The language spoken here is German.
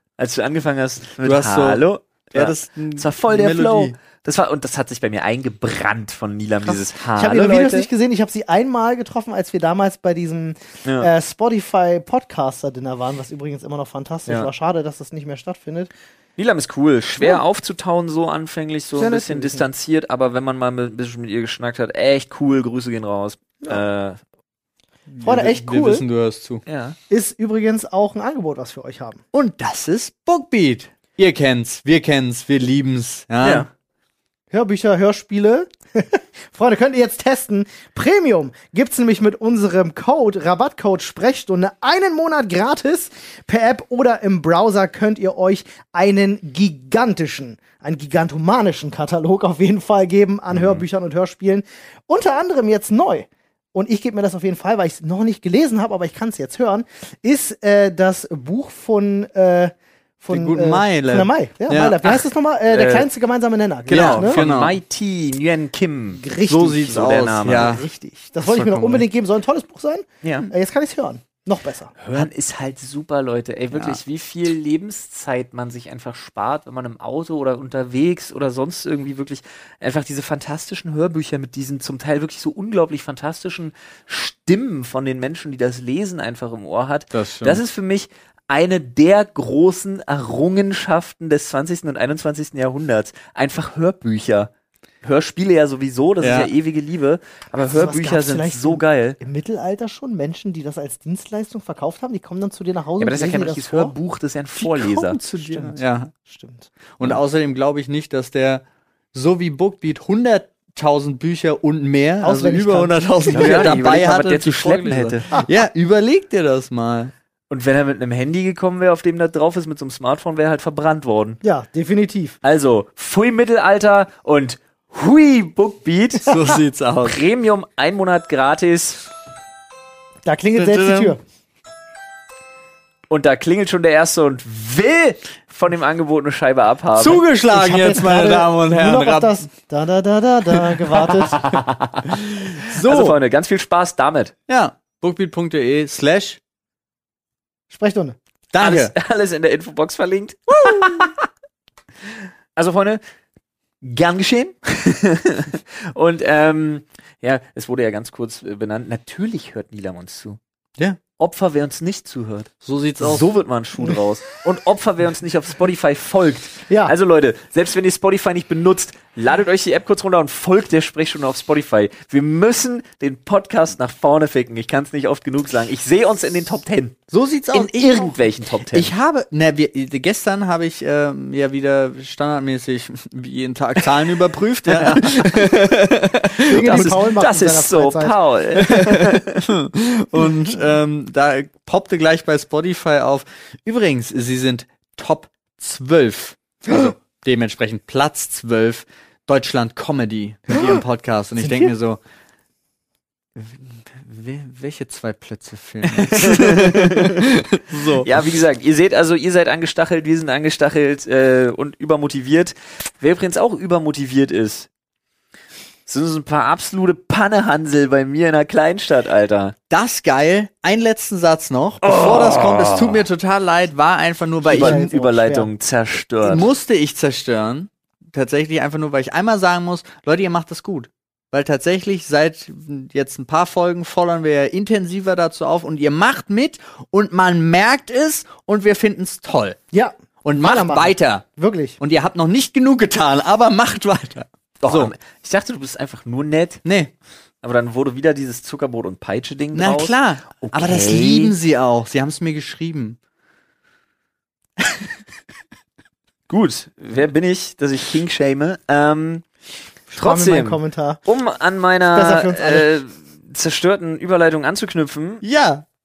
als du angefangen hast mit Du hast so- Hallo. du ja, das, hattest n- war voll der Melodie. Flow. Das war, und das hat sich bei mir eingebrannt von Nilam, dieses Hallo ich habe ihre Leute. Videos nicht gesehen. Ich habe sie einmal getroffen, als wir damals bei diesem Ja. äh, Spotify Podcaster Dinner waren, was übrigens immer noch fantastisch Ja. war. Schade, dass das nicht mehr stattfindet. Nilam ist cool, schwer aufzutauen, so anfänglich, so Sehr ein nett bisschen gewesen. distanziert, aber wenn man mal mit- ein bisschen mit ihr geschnackt hat, echt cool, Grüße gehen raus. Ja. Äh, Freunde, wir, echt Wir cool. wissen, du hörst zu. ja. Ist übrigens auch ein Angebot, was wir euch haben. Und das ist Bookbeat. Ihr kennt's, wir kennt's, wir lieben's. Ja. ja. Hörbücher, Hörspiele. Freunde, könnt ihr jetzt testen. Premium gibt's nämlich mit unserem Code, Rabattcode Sprechstunde, einen Monat gratis. Per App oder im Browser könnt ihr euch einen gigantischen, einen gigantomanischen Katalog auf jeden Fall geben an Hörbüchern und Hörspielen. Unter anderem jetzt neu. Und ich gebe mir das auf jeden Fall, weil ich es noch nicht gelesen habe, aber ich kann es jetzt hören, ist äh, das Buch von, äh, von, Den guten äh, Mylab. von der Mai. Ja, Ja. Mai. Wie heißt das nochmal? Äh, der äh, kleinste gemeinsame Nenner. ne? Genau, Ja, von genau. Mighty Nguyen Kim. Richtig. So sieht's So aus. der Name. Ja. Richtig. Das wollte ich mir noch Vollkommen unbedingt geben. Soll ein tolles Buch sein. Ja. Äh, Jetzt kann ich es hören. Noch besser. Hören ist halt super, Leute. Ey, wirklich, wie viel Lebenszeit man sich einfach spart, wenn man im Auto oder unterwegs oder sonst irgendwie wirklich einfach diese fantastischen Hörbücher mit diesen zum Teil wirklich so unglaublich fantastischen Stimmen von den Menschen, die das Lesen einfach im Ohr hat. Das stimmt. das ist für mich eine der großen Errungenschaften des 20. und 21. Jahrhunderts. Einfach Hörbücher. Hörspiele ja sowieso, das Ja. ist ja ewige Liebe. Aber Also sowas Hörbücher gab's sind vielleicht so im- geil. Im Mittelalter schon Menschen, die das als Dienstleistung verkauft haben, die kommen dann zu dir nach Hause. Ja, aber das ist ja lesen kein dir richtiges vor. Hörbuch, das ist ja ein Vorleser. Zu dir. Stimmt. Ja. Stimmt. Und außerdem glaube ich nicht, dass der so wie Bookbeat 100.000 Bücher und mehr, also Auswendig über kann. 100.000 Ja, Bücher überleg mal, dabei was hat, der und zu die schleppen vorgelesen hat. Ja, überleg dir das mal. Und wenn er mit einem Handy gekommen wäre, auf dem da drauf ist, mit so einem Smartphone, wäre er halt verbrannt worden. Ja, definitiv. Also, Pfui Mittelalter und Hui Bookbeat. So sieht's aus. Premium, ein Monat gratis. Da klingelt selbst die Tür. Und da klingelt schon der Erste und will von dem Angebot eine Scheibe abhaben. Zugeschlagen hab jetzt, gerade meine Damen und Herren. Nur noch auf Rab- das da da da da da gewartet. So, Also, Freunde, ganz viel Spaß damit. ja, bookbeat.de slash Sprechstunde. Ah, Danke. Alles, alles in der Infobox verlinkt. also, Freunde, gern geschehen. Und ähm, ja, es wurde ja ganz kurz äh, benannt. Natürlich hört Nilam uns zu. Ja. Opfer, wer uns nicht zuhört. So sieht's aus. So wird mal ein Schuh draus. Und Opfer, wer uns nicht auf Spotify folgt. Ja. Also Leute, selbst wenn ihr Spotify nicht benutzt, ladet euch die App kurz runter und folgt der Sprechstunde auf Spotify. Wir müssen den Podcast nach vorne ficken. Ich kann es nicht oft genug sagen. Ich sehe uns in den Top Ten. So sieht's In aus. irgendwelchen Top Ten. Ich habe, na, wir, gestern habe ich ähm, ja wieder standardmäßig wie jeden Tag Zahlen überprüft. Ja. Dinge, Das die ist, Paul macht das in ist seiner so Freizeit. Paul. Und ähm, da poppte gleich bei Spotify auf. Übrigens, sie sind Top 12. Also dementsprechend Platz 12 Deutschland Comedy mit ihrem Podcast. Und ich Sind denke wir? mir so, we- welche zwei Plätze fehlen? so. Ja, wie gesagt, ihr seht also, ihr seid angestachelt, wir sind angestachelt äh, und übermotiviert. Wer übrigens auch übermotiviert ist, sind so ein paar absolute Pannehansel bei mir in einer Kleinstadt, Alter. Das geil. Einen letzten Satz noch. Bevor das kommt, es tut mir total leid, war einfach nur, weil Über- ich Über, jetzt auch Überleitung zerstört. musste ich zerstören. Tatsächlich einfach nur, weil ich einmal sagen muss, Leute, ihr macht das gut. Weil tatsächlich seit jetzt ein paar Folgen fordern wir ja intensiver dazu auf und ihr macht mit und man merkt es und wir finden es toll. Ja, Und macht Weitermachen. weiter. wirklich. Und ihr habt noch nicht genug getan, aber macht weiter. Doch, so. am- Ich dachte, du bist einfach nur nett, Nee, aber dann wurde wieder dieses Zuckerbrot und Peitsche-Ding na draus. klar. Aber das Okay. lieben sie auch. Sie haben es mir geschrieben. Gut, wer bin ich, dass ich King shame? Ähm, Schau mir meinen trotzdem, Kommentar. um an Besser für meiner uns alle. äh, zerstörten Überleitung anzuknüpfen, Ja.